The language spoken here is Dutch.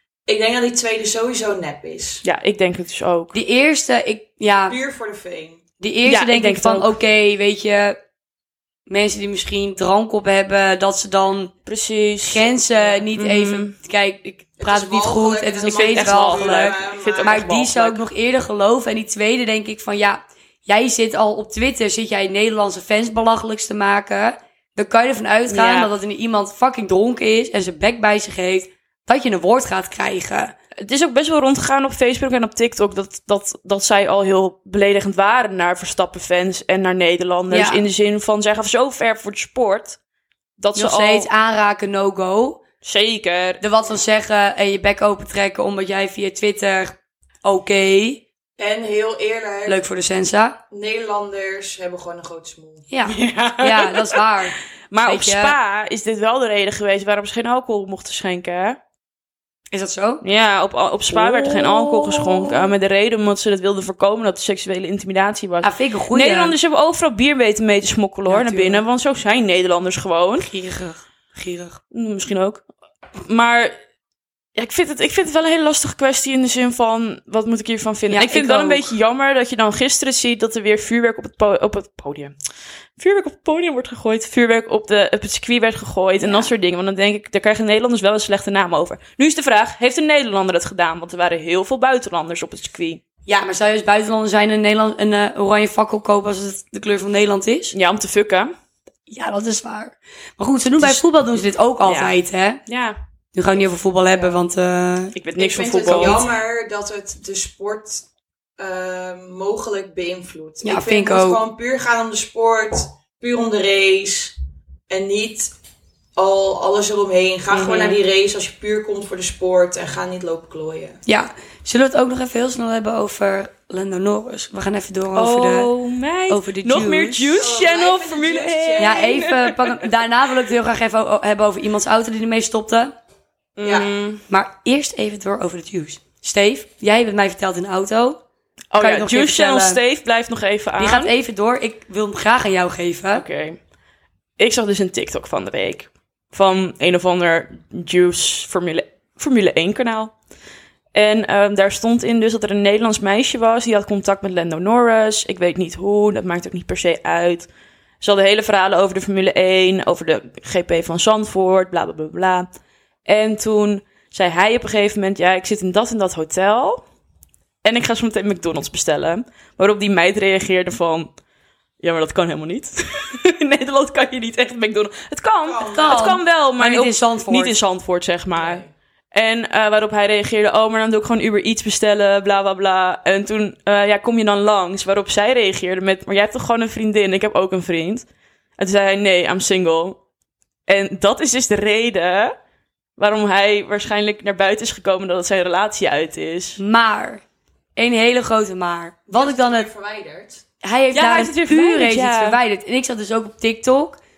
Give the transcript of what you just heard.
Ik denk dat die tweede sowieso nep is. Ja, ik denk het dus ook. Die eerste, ik, ja, Puur voor de fame. die eerste Ja, ik denk ik, denk het van, ook. oké, weet je, mensen die misschien drank op hebben, dat ze dan Precies. grenzen niet Mhm. even, kijk, ik praat is het, niet goed, walgelijk, het is nog het mag steeds echt wel gebeuren, walgelijk. Ik vind het ook Maar echt die zou ik walgelijk. nog eerder geloven. En die tweede denk ik van ja, jij zit al op Twitter, zit jij Nederlandse fans belachelijks te maken. Dan kan je ervan uitgaan Ja. dat dat er iemand fucking dronken is en zijn bek bij zich heeft, dat je een woord gaat krijgen. Het is ook best wel rondgegaan op Facebook en op TikTok. Dat, dat, dat zij al heel beledigend waren naar Verstappen-fans en naar Nederlanders. Ja. In de zin van, zij gaan zo ver voor de sport. Dat Nog ze steeds al... aanraken, no-go. Zeker. Er wat van zeggen en je bek open trekken omdat jij via Twitter, oké, En heel eerlijk, leuk voor de sensa. Nederlanders hebben gewoon een grote smoel. Ja. ja, dat is waar. Maar op Weet je- Spa is dit wel de reden geweest waarom ze geen alcohol mochten schenken, hè? Is dat zo? Ja, op, op Spa werd er geen alcohol Oh. geschonken. Met de reden omdat ze dat wilden voorkomen dat er seksuele intimidatie was. Ah, vind ik een goede. Nederlanders hebben overal bier weten mee te smokkelen hoor, Ja, naar tuurlijk. binnen. Want zo zijn Nederlanders gewoon. Gierig. Gierig. Mm, Misschien ook. Maar ja, ik, vind het, ik vind het wel een hele lastige kwestie in de zin van... wat moet ik hiervan vinden? Ja, ik vind ik het wel een ook. beetje jammer dat je dan gisteren ziet... dat er weer vuurwerk op het, po- op het podium... vuurwerk op het podium wordt gegooid... vuurwerk op, de, op het circuit werd gegooid... en dat soort dingen. Want dan denk ik, daar krijgen Nederlanders wel een slechte naam over. Nu is de vraag, heeft een Nederlander het gedaan? Want er waren heel veel buitenlanders op het circuit. Ja, maar zou je als buitenlander zijn en Nederland een eh, oranje fakkel kopen als het de kleur van Nederland is? Ja, om te fucken. Ja, dat is waar. Maar goed, ze doen bij voetbal doen ze dit ook altijd, hè? Ja, Nu gaan we het niet over voetbal hebben, want eh, ik weet niks ik van vind voetbal. het jammer dat het de sport eh, mogelijk beïnvloedt. Ja, vind ik het moet ook. gewoon puur gaan om de sport, puur om de race. En niet al alles eromheen. Ga gewoon Mhm. naar die race als je puur komt voor de sport en ga niet lopen klooien. ja. Zullen we het ook nog even heel snel hebben over Lando Norris? We gaan even door over de... meid. over de Nog juice. meer Juice Oh, Channel, even de Formule Juice 1. Ja, even pakken. Daarna wil ik het heel graag even o- hebben over iemands auto die ermee stopte. Ja. Mhm. Maar eerst even door over het juice. Steve, jij hebt het mij verteld in de auto. Oh Kan je ja, nog Juice even Channel vertellen? Steve blijft nog even aan. Die gaat even door. Ik wil hem graag aan jou geven. Oké. Ik zag dus een TikTok van de week. Van een of ander Juice Formule, Formule 1 kanaal. En ehm, daar stond in dus dat er een Nederlands meisje was. Die had contact met Lando Norris. Ik weet niet hoe, dat maakt ook niet per se uit. Ze hadden hele verhalen over de Formule 1, over de GP van Zandvoort, bla bla bla bla. En toen zei hij op een gegeven moment: Ja, ik zit in dat en dat hotel. En ik ga zo meteen McDonald's bestellen. Waarop die meid reageerde van... Ja, maar dat kan helemaal niet. in Nederland kan je niet echt McDonald's... Het kan, het Kan. kan, Kan. wel, maar, Maar niet op- in Zandvoort. Niet in Zandvoort, zeg maar. En eh, waarop hij reageerde, oh, maar dan doe ik gewoon Uber iets bestellen, bla bla bla. En toen, eh, ja, kom je dan langs? Waarop zij reageerde met, maar jij hebt toch gewoon een vriendin? Ik heb ook een vriend. En toen zei hij, nee, I'm single. En dat is dus de reden waarom hij waarschijnlijk naar buiten is gekomen dat het zijn relatie uit is. Maar, een hele grote maar. Wat ik dan het verwijderd. Hij heeft Ja, daar hij een heeft het weer puur verwijderd, heeft het ja. verwijderd. En ik zat dus ook op TikTok.